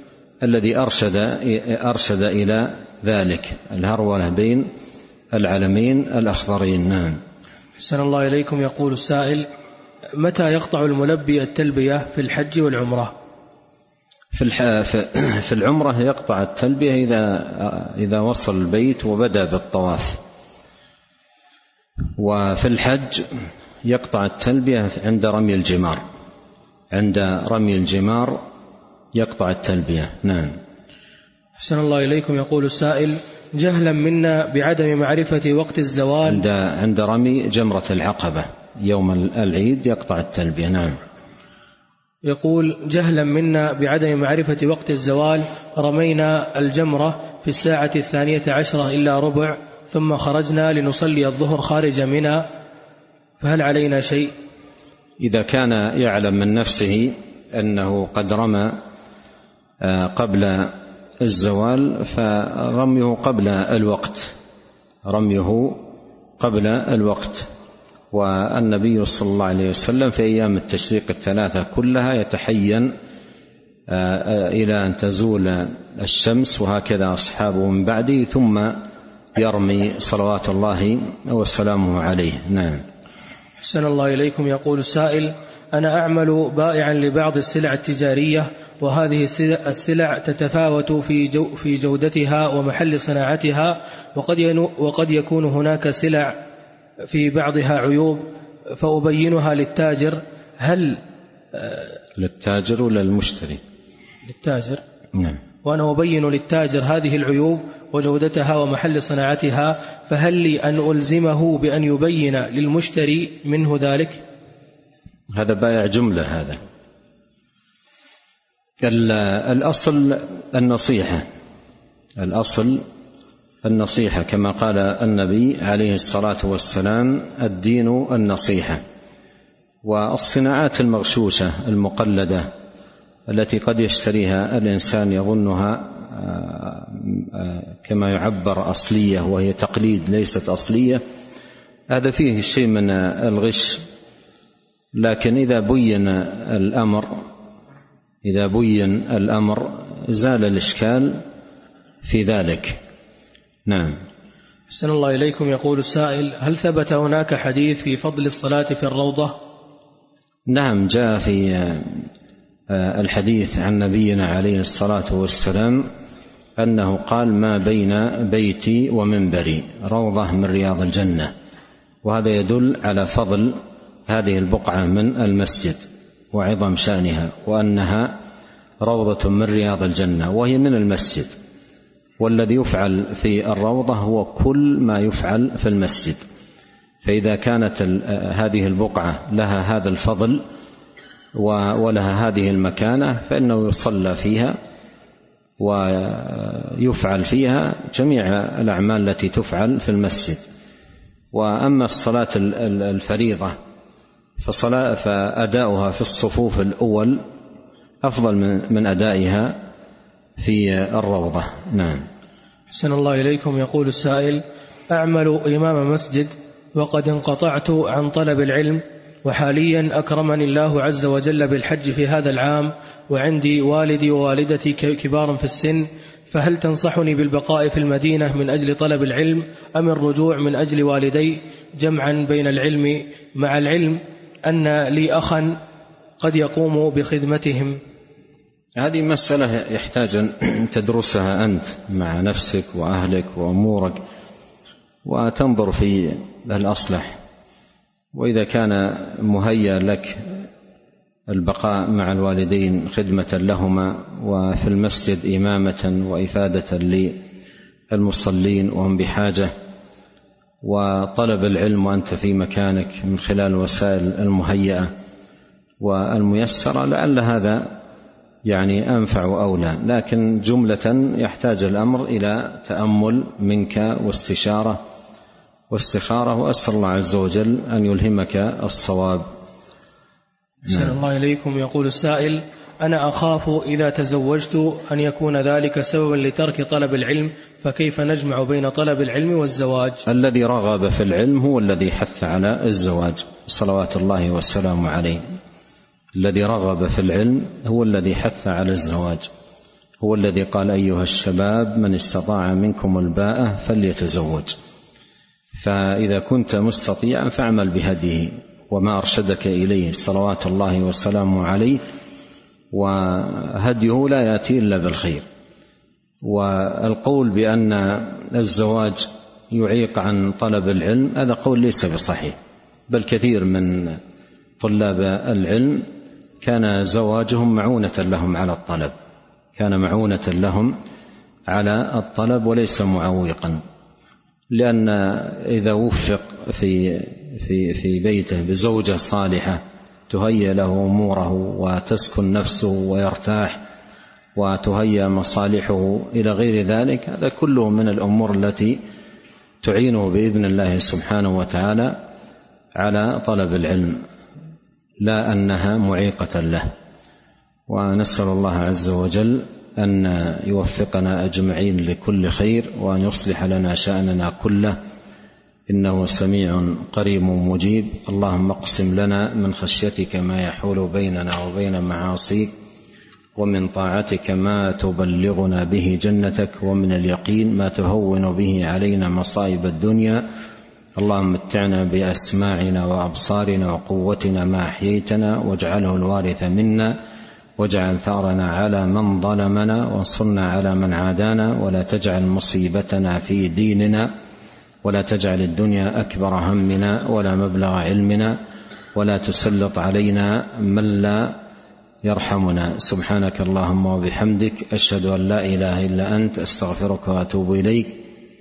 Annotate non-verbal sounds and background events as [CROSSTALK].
الذي أرشد أرشد إلى ذلك الهرولة بين العلمين الأخضرين. نعم. حسن الله إليكم يقول السائل متى يقطع الملبي التلبية في الحج والعمرة؟ في في العمرة يقطع التلبية إذا إذا وصل البيت وبدأ بالطواف. وفي الحج يقطع التلبية عند رمي الجمار. عند رمي الجمار يقطع التلبية. نعم. أحسن الله إليكم. يقول السائل جهلا منا بعدم معرفة وقت الزوال. عند عند رمي جمرة العقبة. يوم العيد يقطع التلبية نعم. يقول جهلا منا بعدم معرفة وقت الزوال رمينا الجمرة في الساعة الثانية عشرة إلا ربع ثم خرجنا لنصلي الظهر خارج منى فهل علينا شيء؟ إذا كان يعلم من نفسه أنه قد رمى آه، قبل الزوال فرميه قبل الوقت. رميه قبل الوقت. والنبي صلى الله عليه وسلم في أيام التشريق الثلاثة كلها يتحين آه، إلى أن تزول الشمس وهكذا أصحابه من بعده ثم يرمي صلوات الله وسلامه عليه. نعم. أحسن الله إليكم يقول السائل أنا أعمل بائعا لبعض السلع التجارية وهذه السلع تتفاوت في جو في جودتها ومحل صناعتها وقد وقد يكون هناك سلع في بعضها عيوب فأبينها للتاجر هل آه، للتاجر ولا للمشتري؟ للتاجر نعم وأنا أبين للتاجر هذه العيوب وجودتها ومحل صناعتها فهل لي أن ألزمه بأن يبين للمشتري منه ذلك؟ هذا بائع جملة هذا الأصل النصيحة الأصل النصيحة كما قال النبي عليه الصلاة والسلام الدين النصيحة. والصناعات المغشوشة المقلدة التي قد يشتريها الإنسان يظنها كما يعبر أصلية وهي تقليد ليست أصلية هذا فيه شيء من الغش. لكن إذا بين الأمر إذا بين الأمر زال الإشكال في ذلك. نعم. أحسن الله إليكم. يقول السائل هل ثبت هناك حديث في فضل الصلاة في الروضة؟ نعم جاء في آه، الحديث عن نبينا عليه الصلاة والسلام أنه قال ما بين بيتي ومنبري روضة من رياض الجنة. وهذا يدل على فضل هذه البقعة من المسجد وعظم شأنها وأنها روضة من رياض الجنة وهي من المسجد. والذي يفعل في الروضة هو كل ما يفعل في المسجد. فإذا كانت هذه البقعة لها هذا الفضل ولها هذه المكانة فإنه يصلى فيها ويفعل فيها جميع الأعمال التي تفعل في المسجد. وأما الصلاة الفريضة فصلاة فأداؤها في الصفوف الأول أفضل من من أدائها في الروضة. نعم. حسن الله إليكم. يقول السائل أعمل إمام مسجد وقد انقطعت عن طلب العلم وحاليا أكرمني الله عز وجل بالحج في هذا العام وعندي والدي ووالدتي كبار في السن فهل تنصحني بالبقاء في المدينة من أجل طلب العلم أم الرجوع من أجل والدي؟ جمعا بين العلم مع العلم أن لي أخا قد يقوم بخدمتهم. هذه مسألة يحتاج أن [CLEARS THROAT] تدرسها أنت مع نفسك وأهلك وأمورك وتنظر في الأصلح. وإذا كان مهيأ لك البقاء مع الوالدين خدمة لهما وفي المسجد إمامة وإفادة للمصلين وهم بحاجة وطلب العلم وأنت في مكانك من خلال الوسائل المهيئة والميسرة لعل هذا يعني أنفع وأولى لكن جملة يحتاج الأمر إلى تأمل منك واستشارة واستخارة وأسأل الله عز وجل أن يلهمك الصواب. أحسن نعم. الله إليكم. يقول السائل أنا أخاف إذا تزوجت أن يكون ذلك سببا لترك طلب العلم فكيف نجمع بين طلب العلم والزواج؟ الذي رغب في العلم هو الذي حث على الزواج. صلوات الله وسلامه عليه. الذي رغب في العلم هو الذي حث على الزواج. هو الذي قال أيها الشباب من استطاع منكم الباءة فليتزوج. فإذا كنت مستطيعا فاعمل بهديه. وما أرشدك إليه صلوات الله وسلامه عليه. وهديه لا يأتي إلا بالخير. والقول بأن الزواج يعيق عن طلب العلم هذا قول ليس بصحيح. بل كثير من طلاب العلم كان زواجهم معونة لهم على الطلب. كان معونة لهم على الطلب وليس معوقا. لأن إذا وفق في في في بيته بزوجة صالحة تهيئ له أموره وتسكن نفسه ويرتاح وتهيأ مصالحه إلى غير ذلك. هذا كله من الأمور التي تعينه بإذن الله سبحانه وتعالى على طلب العلم. لا أنها معيقة له. ونسأل الله عز وجل أن يوفقنا أجمعين لكل خير وأن يصلح لنا شأننا كله. إنه سميع قريب مجيب. اللهم اقسم لنا من خشيتك ما يحول بيننا وبين معاصيك ومن طاعتك ما تبلغنا به جنتك ومن اليقين ما تهون به علينا مصائب الدنيا. اللهم متعنا بأسماعنا وأبصارنا وقوتنا ما أحييتنا واجعله الوارث منا واجعل ثأرنا على من ظلمنا وانصرنا على من عادانا ولا تجعل مصيبتنا في ديننا ولا تجعل الدنيا أكبر همنا ولا مبلغ علمنا ولا تسلط علينا من لا يرحمنا. سبحانك اللهم وبحمدك أشهد أن لا إله إلا أنت أستغفرك وأتوب إليك.